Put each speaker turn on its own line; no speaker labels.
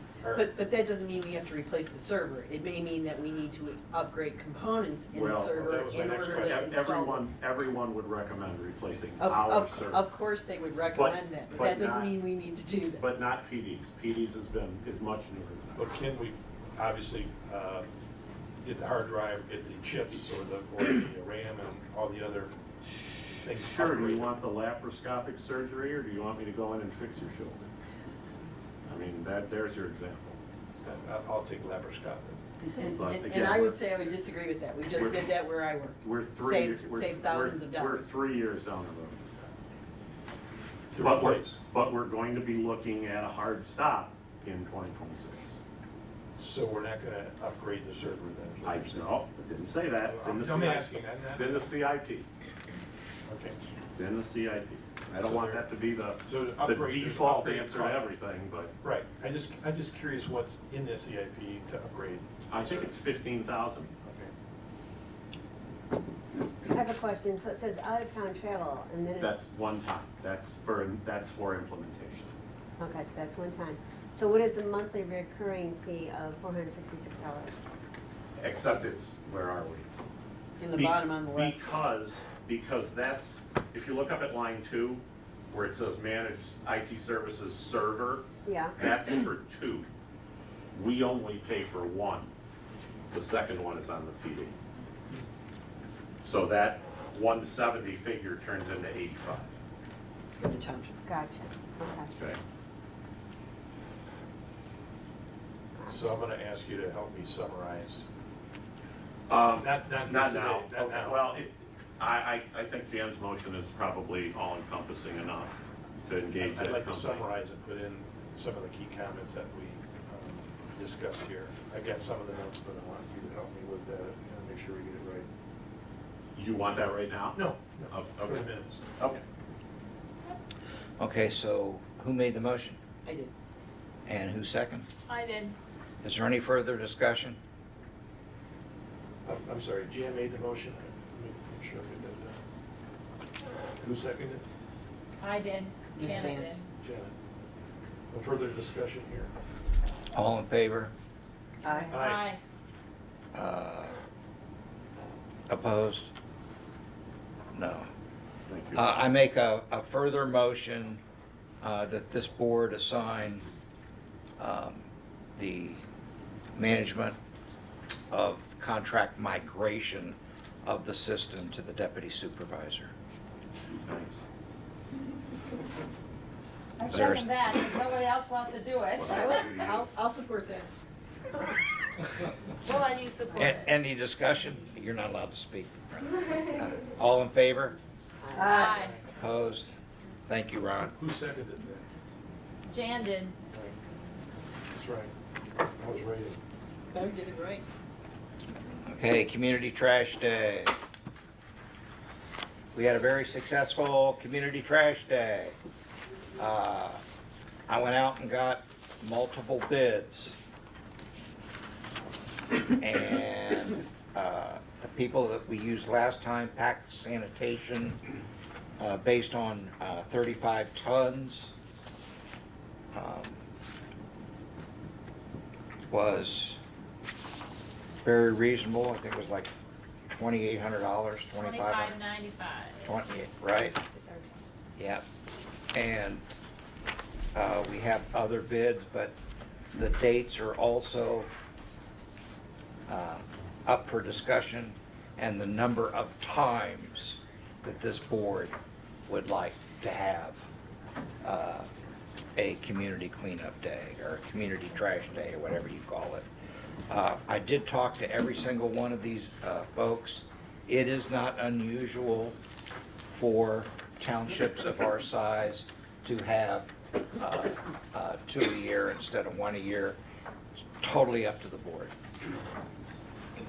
Or-
But, but that doesn't mean we have to replace the server. It may mean that we need to upgrade components in the
Well,
server
that was my
in
next
order
Ev-
to
question.
install. them.
Everyone, everyone would recommend replacing
Of,
our
of,
server.
of course, they would recommend that, but
but
that
not-
doesn't mean we need to do that.
But not PD's. PD's has been, is much newer than
But can we, obviously, uh, get the hard drive, get the chips or the, or the RAM and all the other things?
ours. Sure, do you
upgraded?
want the laparoscopic surgery, or do you want me to go in and fix your shoulder? I mean, that, there's your example.
I- Uh, I'll take laparoscopic.
And,
But
and-
again,
and I would
we're-
say I would disagree with that. We just
we're-
did that where I work.
We're three.
Save-
years- we're-
save
we're-
thousands of
We're
dollars.
three years down the road.
To
But we're-
replace.
But we're going to be looking at a hard stop in 2026.
So we're not gonna upgrade the server then? is what
I,
you're saying?
no, I didn't say that. It's in the
I'm
CIP.
asking, I'm not-
It's in the CIP.
Okay.
It's in the CIP. I don't
So
want
there-
that to be the,
so to
the
upgrade- there's an
default
upgrade
answer to
cost.
everything, but.
Right, I just, I'm just curious what's in the CIP to upgrade.
I think it's fifteen thousand.
Okay.
I have a question, so it says out of town travel, and then it.
That's one time, that's for, that's for implementation.
Okay, so that's one time. So what is the monthly recurring fee of four hundred sixty-six dollars?
Except it's, where are we?
In the bottom on the left.
Because, because that's, if you look up at line two, where it says managed IT services server,
Yeah,
that's for two. We only pay for one. The second one is on the PD. So that one seventy figure turns into eighty-five,
for the township.
gotcha, okay.
okay?
So I'm gonna ask you to help me summarize.
Um,
Not, not.
Not
today,
now.
Not now.
Well, it- I, I, I think Jan's motion is probably all encompassing enough to engage that
I'd like to
company.
summarize and put in some of the key comments that we um, discussed here. I've got some of the notes, but I want you to help me with that and make sure we get it right.
You want that right now?
No,
Oh,
no, for
okay.
the minutes.
Okay.
Okay, so who made the motion
I did.
and who seconded?
I did.
Is there any further discussion?
I'm, I'm sorry, Jan made the motion. Let me Make sure I get that down. Who seconded?
I did.
Ms.
Janet did.
Vance.
Janet. No further discussion here.
All in favor?
Aye.
Aye.
Uh, Opposed? No.
Thank you.
Uh, I make a a further motion uh, that this board assign um, the management of contract migration of the system to the deputy supervisor.
Thanks.
I
Is there-
second that, if nobody else wants to do it.
Well, that's-
I'll, I'll support that.
Well, I need support.
A- Any discussion? You're not allowed to speak. Uh, All in favor?
Aye.
Opposed? Thank you, Ron.
Who seconded that?
Jan did.
That's right. I was ready.
Better get it right.
Okay, Community Trash Day. We had a very successful Community Trash Day. Uh, I went out and got multiple bids. And uh, the people that we used last time packed sanitation uh, based on uh, 35 tons um, was very reasonable. I think it was like twenty-eight hundred dollars, twenty-five,
Twenty-five ninety-five.
twenty, right? Yep. And, uh, we have other bids, but the dates are also, uh, up for discussion and the number of times that this board would like to have, uh, a community cleanup day or a community trash day or whatever you call it. Uh, I did talk to every single one of these, uh, folks. It is not unusual for townships of our size to have uh, uh, two a year instead of one a year. It's Totally up to the board.